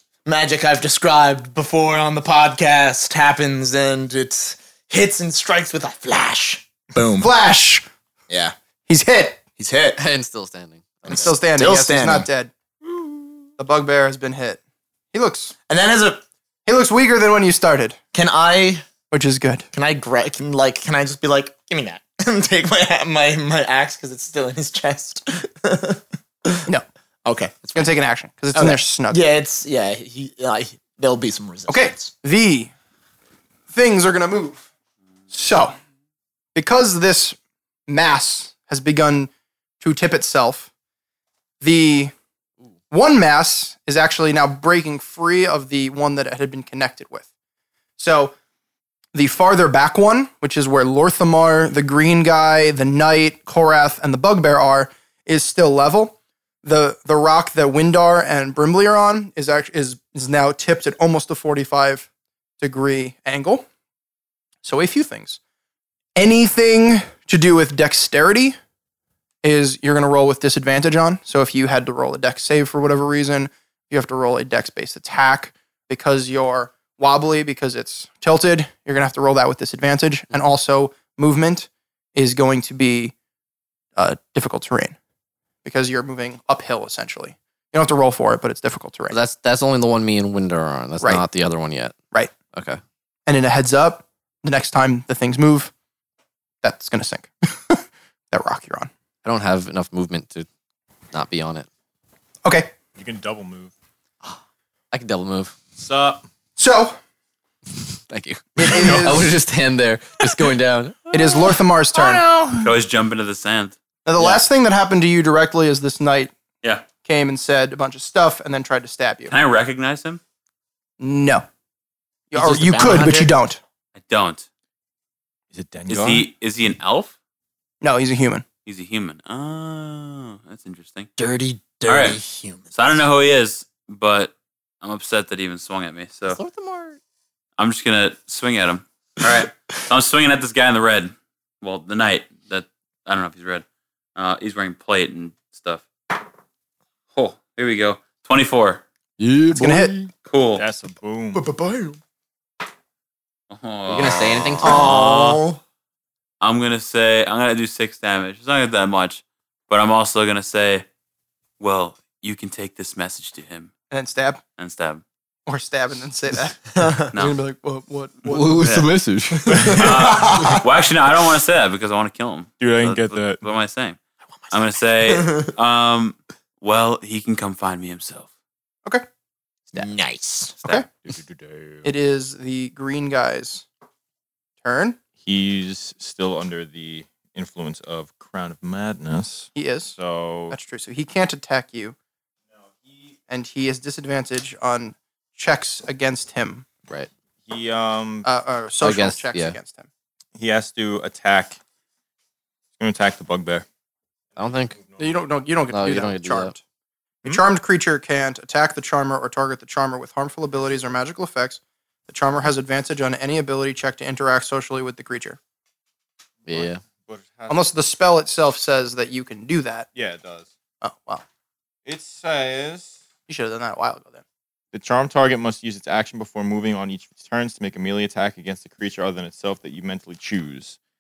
magic I've described before on the podcast happens and it hits and strikes with a flash. Boom. Flash! Yeah. He's hit. He's hit. And still standing. And still standing. Still yes, He's not standing. dead. The bugbear has been hit. He looks And then as a he looks weaker than when you started, can I which is good. Can I gra- can like can I just be like, give me that and take my my my axe because it's still in his chest? No. Okay. It's going to take an action because it's in Okay. there snug. Yeah, it's yeah. He uh, he- there'll be some Okay, resistance. the things are going to move. So, because this mass has begun to tip itself, the one mass is actually now breaking free of the one that it had been connected with. So, the farther back one, which is where Lorthamar, the green guy, the knight, Korath, and the bugbear are, is still level the the rock that Windar and Brimley are on is actually is is now tipped at almost a 45 degree angle. So a few things. Anything to do with dexterity is you're going to roll with disadvantage on. So if you had to roll a dex save for whatever reason, you have to roll a dex based attack because you're wobbly because it's tilted, you're going to have to roll that with disadvantage and also movement is going to be uh, difficult terrain because you're moving uphill essentially. You don't have to roll for it, but it's difficult terrain. That's that's only the one me and Winder are on. That's Right. not the other one yet. Right. Okay. and in a heads up, the next time the things move, that's gonna sink. that rock you're on. I don't have enough movement to not be on it. Okay. You can double move. I can double move. Sup? So Thank you. it I would have is, just stand there, just going down. it is Lorthamar's turn. Now Could always jump into the sand. the last thing that happened to you directly is this knight Yeah. came and said a bunch of stuff and then tried to stab you. Can I recognize him? No. He's Or just a you bounty could, but hunter? you don't. I don't. Is it Dengar? Is he is he an elf? No, he's a human. He's a human. Oh, that's interesting. Dirty, dirty All right. humans. So I don't know who he is, but I'm upset that he even swung at me. So Lorthamar. I'm just gonna swing at him. All right. so I'm swinging at this guy in the red. Well, the knight. That I don't know if he's red. Uh, he's wearing plate and stuff. Oh, here we go. 24. Yeah, It's gonna hit. Cool. That's a boom. Ba-ba-boom. Are You gonna say anything to him? Oh, I'm gonna say I'm gonna do six damage. It's not gonna do that much, but I'm also gonna say, well, you can take this message to him And then stab. and stab. him. Or stab and then say that. No. You're gonna be like, what what what What was Yeah. the message? Uh, well, actually, no, I don't want to say that because I want to kill him. Dude, I didn't So get that. What am I saying? I'm gonna say, um, well, he can come find me himself. nice. Okay. Du-du-du-du. It is the green guy's turn. He's still under the influence of Crown of Madness. He is. So That's true. So he can't attack you. And he has disadvantage on checks against him, right. he um uh, uh, social Oh, Against- checks yeah. against him. he has to attack. He's gonna attack the bugbear. I don't think. You don't, don't you don't get No, to do you that. don't with get to do that. charmed. A charmed creature can't attack the charmer or target the charmer with harmful abilities or magical effects. The charmer has advantage on any ability check to interact socially with the creature. Yeah. But it has- Unless the spell itself says that you can do that. yeah, it does. Oh, wow. It says You should have done that a while ago then. the charm target must use its action before moving on each of its turns to make a melee attack against a creature other than itself that you mentally choose.